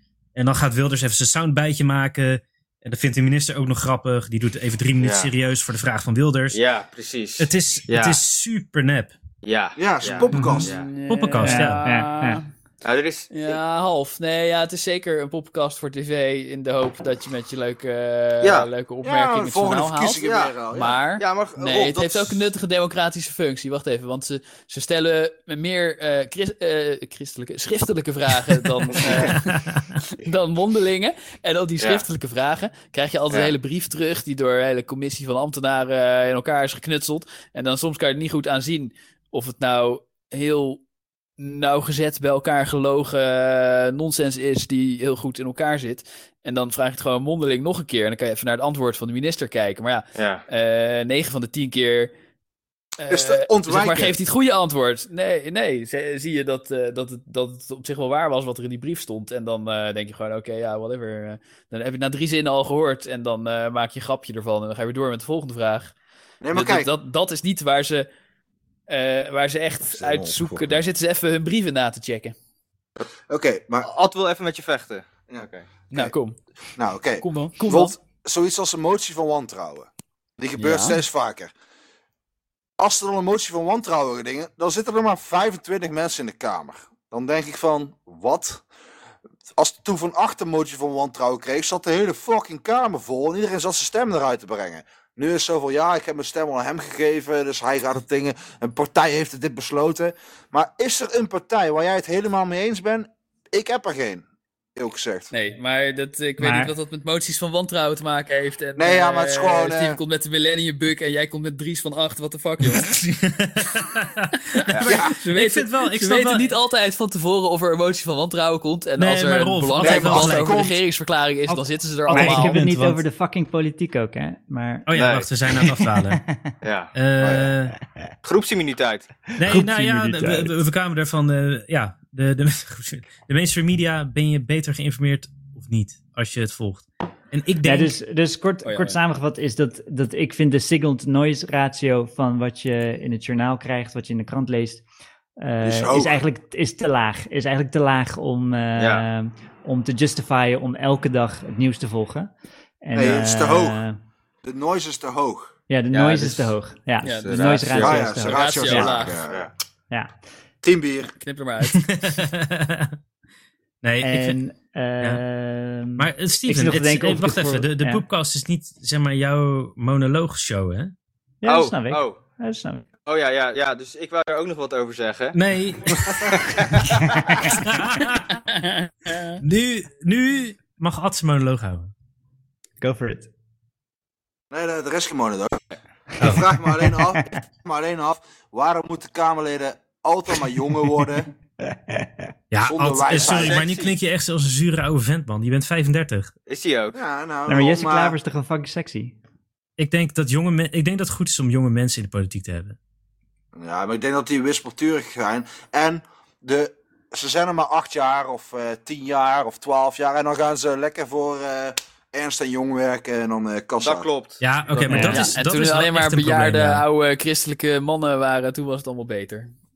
En dan gaat Wilders even zijn soundbijtje maken en dat vindt de minister ook nog grappig. Die doet even drie minuten Ja. serieus voor de vraag van Wilders. Ja, precies. Het is, Ja. het is super nep. Ja. Ja, het is een poppenkast. Ja. Poppenkast, ja. Ja, ja. Nou, er is... Ja, half. Nee, ja, het is zeker een podcast voor tv in de hoop dat je met je leuke, eh, Ja. leuke opmerking Ja, het volgende journaal haalt. verkiezingen haalt. weer al. ja. Maar, Ja, maar... nee, Rob, het dat heeft is- ook een nuttige democratische functie. Wacht even, want ze, ze stellen meer eh, chris- eh, christelijke, schriftelijke vragen dan, eh, dan mondelingen. En al die Ja. schriftelijke vragen krijg je altijd Ja. een hele brief terug... die door een hele commissie van ambtenaren eh, in elkaar is geknutseld. En dan soms kan je er niet goed aan zien of het nou heel nauwgezet bij elkaar gelogen eh, nonsens is... die heel goed in elkaar zit. En dan vraag je het gewoon mondeling nog een keer. En dan kan je even naar het antwoord van de minister kijken. Maar ja, Ja. eh 9 van de 10 keer. eh, Is te ontwijken. zeg maar geeft hij het goede antwoord? Nee, nee. Ze- zie je dat, eh, dat, het, dat het op zich wel waar was wat er in die brief stond. En dan eh, denk je gewoon, oké, ja, whatever. Eh, dan heb je na drie zinnen al gehoord. En dan eh, maak je een grapje ervan. En dan ga je weer door met de volgende vraag. Nee, maar dat, kijk. dat, dat is niet waar ze, eh, waar ze is echt helemaal uitzoeken. opgefokt. Daar zitten ze even hun brieven na te checken. Oké, maar... Ad wil even met je vechten. Ja. Oké. Nou, kom. Nou, oké. Kom dan. Kom dan. Bijvoorbeeld zoiets als een motie van wantrouwen. Die gebeurt Ja. steeds vaker. Als er dan een motie van wantrouwen gedingen, dan zitten er maar 25 mensen in de Kamer. Dan denk ik van, wat? Als toen Van Acht een motie van wantrouwen kreeg, zat de hele fucking Kamer vol. En iedereen zat zijn stem eruit te brengen. Nu is het zo van, ja, ik heb mijn stem al aan hem gegeven, dus hij gaat het dingen. Een partij heeft dit besloten. Maar is er een partij waar jij het helemaal mee eens bent? Ik heb er geen. heel gezegd. Nee, maar dat, ik weet Maar- niet wat dat met moties van wantrouwen te maken heeft. En, Nee, ja, maar het is eh, gewoon, Steven eh, komt met de Millennium Bug en jij komt met Dries van 8. Wat de fuck, joh. Ze weten, vind wel- ik ze snap weten wel- niet altijd van tevoren of er emotie van wantrouwen komt. En Nee, als er maar een Rolf, belangrijk nee, maar debat als hij over de komt- regeringsverklaring is, Als- dan zitten ze er als- ik allemaal. heb het niet want- over de fucking politiek ook, hè. Maar... Oh ja, Nee. Oh wacht, we zijn aan het afdalen. Ja. Eh, Groepsimmuniteit. nee, nou ja, we, Groepsimmuniteit. we- we kwamen ervan. eh, ja, de, de, de mainstream media ben je beter geïnformeerd of niet als je het volgt. En ik Ja, denk. dus, dus kort, Oh ja, kort ja. samengevat is dat, dat ik vind de signal-to-noise ratio van wat je in het journaal krijgt, wat je in de krant leest, eh, Is is, hoog. eigenlijk is te laag. Is eigenlijk te laag om, eh, Ja. om te justifyen om elke dag het nieuws te volgen. En, Nee, het is te eh, hoog. De noise is te hoog. Ja, de Ja, noise dus- is te hoog. Ah, Ja, Ja, de dus- noise ratio Ja, is ja, te zijn hoog. raad- ratio is Ratio laag. laag. ja, ja. Ja. Tien bier. Knip er maar uit. nee, ik vind, En, ehm, maar eh, ik zit nog Steven, te het- denken of eh, ik wacht het even. voor- De, de ja. Poepcast is niet zeg maar jouw monoloogshow, hè? ja, dat oh, snap ik. oh. Ja, dat snap ik. Oh ja, ja, ja, dus ik wou er ook nog wat over zeggen. Nee. nu, nu mag Ad zijn monoloog houden. Go for it. Nee, de, de rest gewoon ook. Ik vraag me alleen af, ik vraag me alleen af, waarom moeten Kamerleden altijd maar jonger worden? Ja, Zonder Ad, eh, sorry, wijsheid. maar nu klink je echt als een zure oude vent, man. Je bent 35. Is die ook? Ja, nou, Nou, maar Jesse maar- Klaver is toch wel fucking sexy? Ik denk dat, jonge men- ik denk dat het goed is om jonge mensen in de politiek te hebben. Ja, maar ik denk dat die wispelturig zijn. En de, ze zijn er maar acht jaar of eh tien jaar of twaalf jaar. En dan gaan ze lekker voor eh, Ernst en Jong werken en dan eh kassa. Dat klopt. Ja, oké, maar Ja, dat Ja, is, en dat toen is er wel alleen maar echt een probleem, bejaarde ja. oude christelijke mannen waren, toen was het allemaal beter.